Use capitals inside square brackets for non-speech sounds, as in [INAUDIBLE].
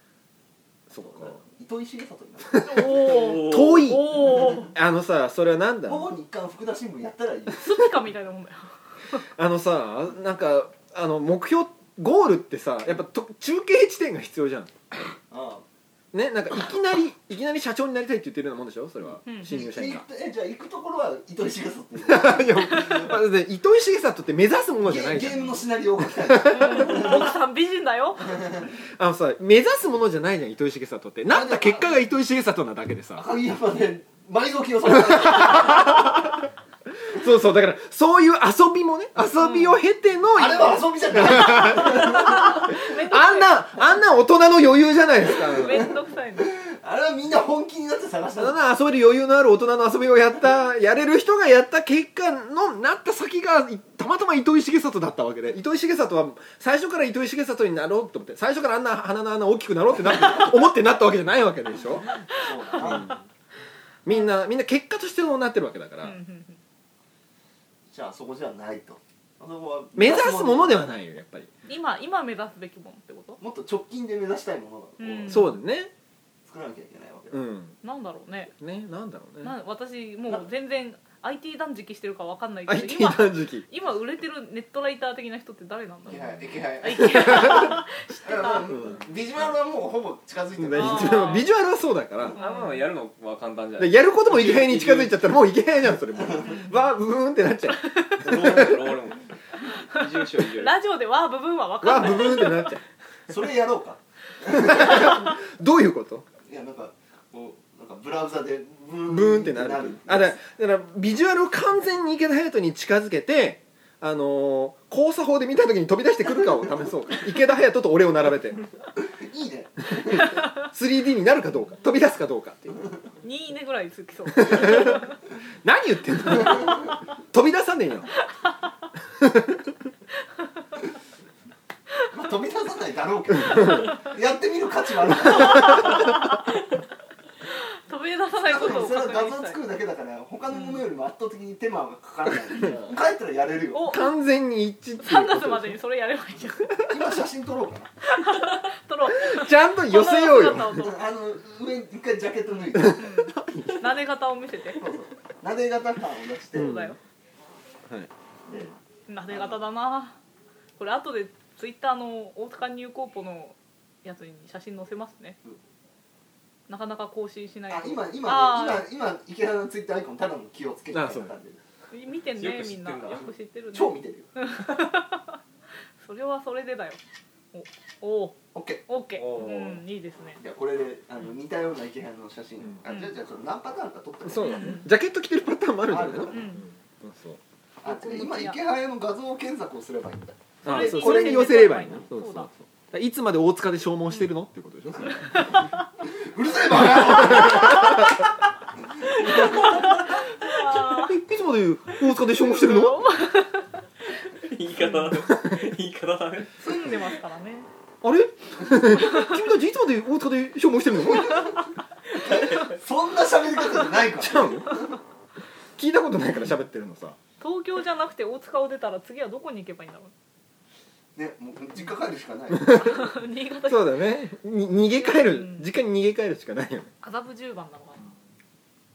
そっか糸井重里になったおお遠いおおあのさそれはなんだ午後に一貫福田新聞やったらいいよスピカみたいなもんだよあのさなんかあの目標ゴールってさやっぱと中継地点が必要じゃんああねなんかいきなりいきなり社長になりたいって言ってるようなもんでしょそれは、うん新入社員が、えじゃあ行くところは糸井重里っていう [LAUGHS] いやまあだって糸井重里って目指すものじゃないじゲゃームんのシナリオを書きたい奥さん美人 [LAUGHS] だよあのさ目指すものじゃないじゃん糸井重里ってなった結果が糸井重里なだけでさ赤城山で埋蔵金を探すそうそうだからそういう遊びもね遊びを経ての、あれは遊びじゃないあんな、あんな大人の余裕じゃないですか。めんどくさいねあれはみんな本気になって探したあんのな遊び余裕のある大人の遊びをやった、やれる人がやった結果の、なった先が、いたまたま糸井重里だったわけで、糸井重里は、最初から糸井重里になろうと思って、最初からあんな [LAUGHS] 鼻の穴大きくなろうってなって、思ってなったわけじゃないわけでしょ。そうだなみんなみんな結果としてそうなってるわけだから、うんうんじゃあそこじゃないとあそこは目指すものではないよやっぱり、うん今今目指すべきものってこともっと直近で目指したいものうんをそうだね作らなきゃいけないわけだ、うんなんだろうねねなんだろうねな私もう全然 IT 断食してるかわかんないけど IT 今断食今売れてるネットライター的な人って誰なんだろ気う配気 [LAUGHS] 配 IT だだからもうビジュアルはもうほぼ近づいてるあービジュアルはそうだから、あんなのやるのは簡単じゃなでいやることも生きがいに近づいちゃったらもう生きがいじゃん [LAUGHS] それもうわーブーンってなっちゃうロールもロールも移住しよう移住ラジオでは部分はわかわんーないブーンってなっちゃうそれやろうかどういうこといやなんかこうなんかブラウザでブーブーンってなるあだだからビジュアルを完全に池田隼人に近づけてあのー交差法で見た時に飛び出してくるかを試そうか池田隼人と俺を並べていいね 3D になるかどうか飛び出すかどうかっていう2いいねぐらい好き [LAUGHS] そう何言ってんの [LAUGHS] 飛び出さねえよまあ飛び出さないだろう [LAUGHS] けどやってみる価値はあるから飛び出さないことをそれは確認画像したい作るだけだから他のものよりも圧倒的に手間がかからない帰ったらやれるよお完全に一致っていうこ3と月までにそれやればいいじゃん今写真撮ろうかな撮 [LAUGHS] ろうちゃんと寄せようよこの姿を撮ろうあの上一回ジャケット脱いでうん撫で方を見せて撫で型感を出して、そうだよ、はい撫で方だなこれ後でツイッターの大阪入高ポのやつに写真載せますね、うんなかなか更新しないあ今今ねあ今今池原のツイッターアイコンただの気をつけてる感じでー見てんよねく知みってんんなだよく知ってるね超見てるよそれはそれでだよおオッケおオッケーおーうんいいですねーじゃあこれであの似たような池原の写真、うんあじゃあじゃあそれ何パターンか撮ってもそうだねジャケット着てるパターンもあるんじゃないの、あうるうんんそうあ違う今池原の画像検索をすればいいんだあそれそうにそれに寄せればいいのそうだだからいつまで大塚で消耗してるの、っていうことでしょそれうるせえばあえいつまで大塚で [LAUGHS] 消耗してるの [LAUGHS] [LAUGHS] 言い方だね言い方だねー住んでますからねあれ君たちいつまで大塚で消耗して [LAUGHS] るの [LAUGHS] そんな喋り方じゃないからちゃうの聞いたことないから喋ってるのさ東京じゃなくて大塚を出たら次はどこに行けばいいんだろねもう実家帰るしかないう新潟そうだねに逃げ帰るうん実家に逃げ帰るしかないよね麻布十番なのか